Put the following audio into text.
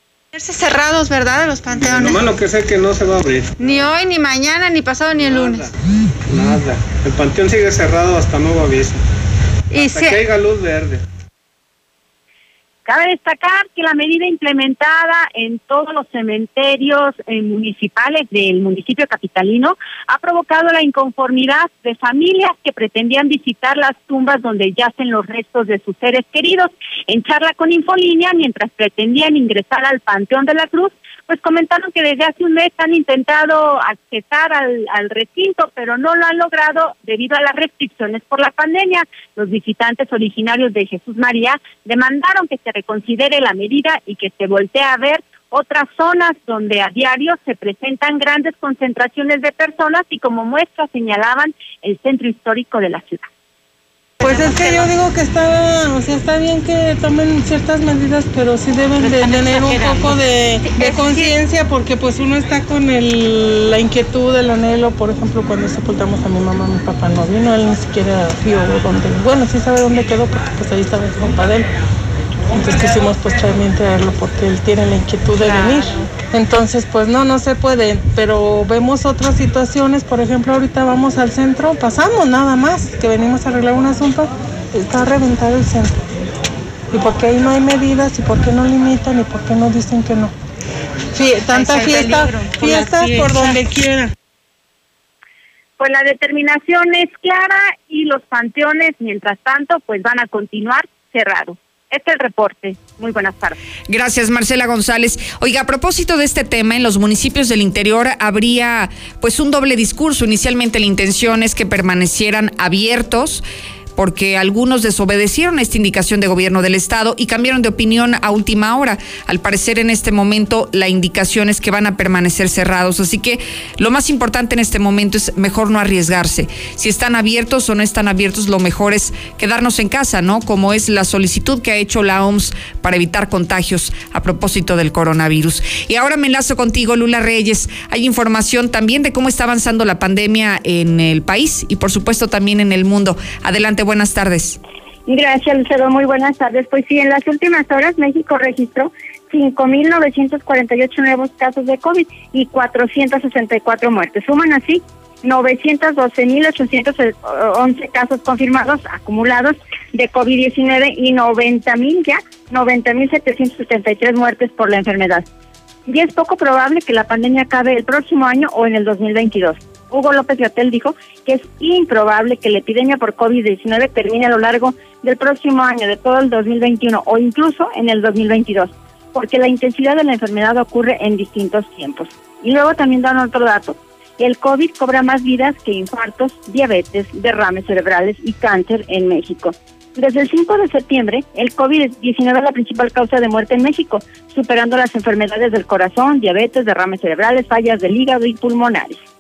cerrados, ¿verdad? Los panteones. Lo malo que sé que no se va a abrir. Ni hoy, ni mañana, ni pasado, ni el lunes. Nada. El panteón sigue cerrado hasta nuevo aviso. Y hasta que haya luz verde. Cabe destacar que la medida implementada en todos los cementerios eh, municipales del municipio capitalino ha provocado la inconformidad de familias que pretendían visitar las tumbas donde yacen los restos de sus seres queridos. En charla con Infolínea, mientras pretendían ingresar al Panteón de la Cruz, pues comentaron que desde hace un mes han intentado accesar al, al recinto, pero no lo han logrado debido a las restricciones por la pandemia. Los visitantes originarios de Jesús María demandaron que se reconsidere la medida y que se voltee a ver otras zonas donde a diario se presentan grandes concentraciones de personas y como muestra señalaban el centro histórico de la ciudad. Pues es que yo digo que está, o sea, está bien que tomen ciertas medidas, pero sí deben de tener un poco de, conciencia porque pues uno está con el, la inquietud, el anhelo, por ejemplo, cuando sepultamos a mi mamá, mi papá no vino, él ni siquiera vio dónde, bueno, sí sabe dónde quedó porque pues ahí estaba el compa de él. Entonces quisimos pues también traerlo porque él tiene la inquietud de venir. Entonces pues no, no se puede, pero vemos otras situaciones, por ejemplo ahorita vamos al centro, pasamos nada más, que venimos a arreglar un asunto, está reventado el centro. ¿Y por qué ahí no hay medidas? ¿Y por qué no limitan? ¿Y por qué no dicen que no? Sí, tanta fiesta, fiestas por donde quiera. Pues la determinación es clara y los panteones, mientras tanto, pues van a continuar cerrados. Este es el reporte. Muy buenas tardes. Gracias, Marcela González. Oiga, a propósito de este tema, en los municipios del interior habría pues un doble discurso. Inicialmente la intención es que permanecieran abiertos porque algunos desobedecieron esta indicación de gobierno del Estado y cambiaron de opinión a última hora. Al parecer en este momento la indicación es que van a permanecer cerrados. Así que lo más importante en este momento es mejor no arriesgarse. Si están abiertos o no están abiertos, lo mejor es quedarnos en casa, ¿no? Como es la solicitud que ha hecho la OMS para evitar contagios a propósito del coronavirus. Y ahora me enlazo contigo, Lula Reyes. Hay información también de cómo está avanzando la pandemia en el país y por supuesto también en el mundo. Adelante, buenas tardes. Gracias, Lucero. Muy buenas tardes. Pues sí, en las últimas horas México registró 5.948 nuevos casos de COVID y 464 muertes. Suman así 912.811 casos confirmados acumulados de COVID-19 y 90.000 ya, 90.773 muertes por la enfermedad. Y es poco probable que la pandemia acabe el próximo año o en el 2022. Hugo López Gatel dijo que es improbable que la epidemia por COVID-19 termine a lo largo del próximo año, de todo el 2021 o incluso en el 2022, porque la intensidad de la enfermedad ocurre en distintos tiempos. Y luego también dan otro dato. El COVID cobra más vidas que infartos, diabetes, derrames cerebrales y cáncer en México. Desde el 5 de septiembre, el COVID-19 es la principal causa de muerte en México, superando las enfermedades del corazón, diabetes, derrames cerebrales, fallas del hígado y pulmonares.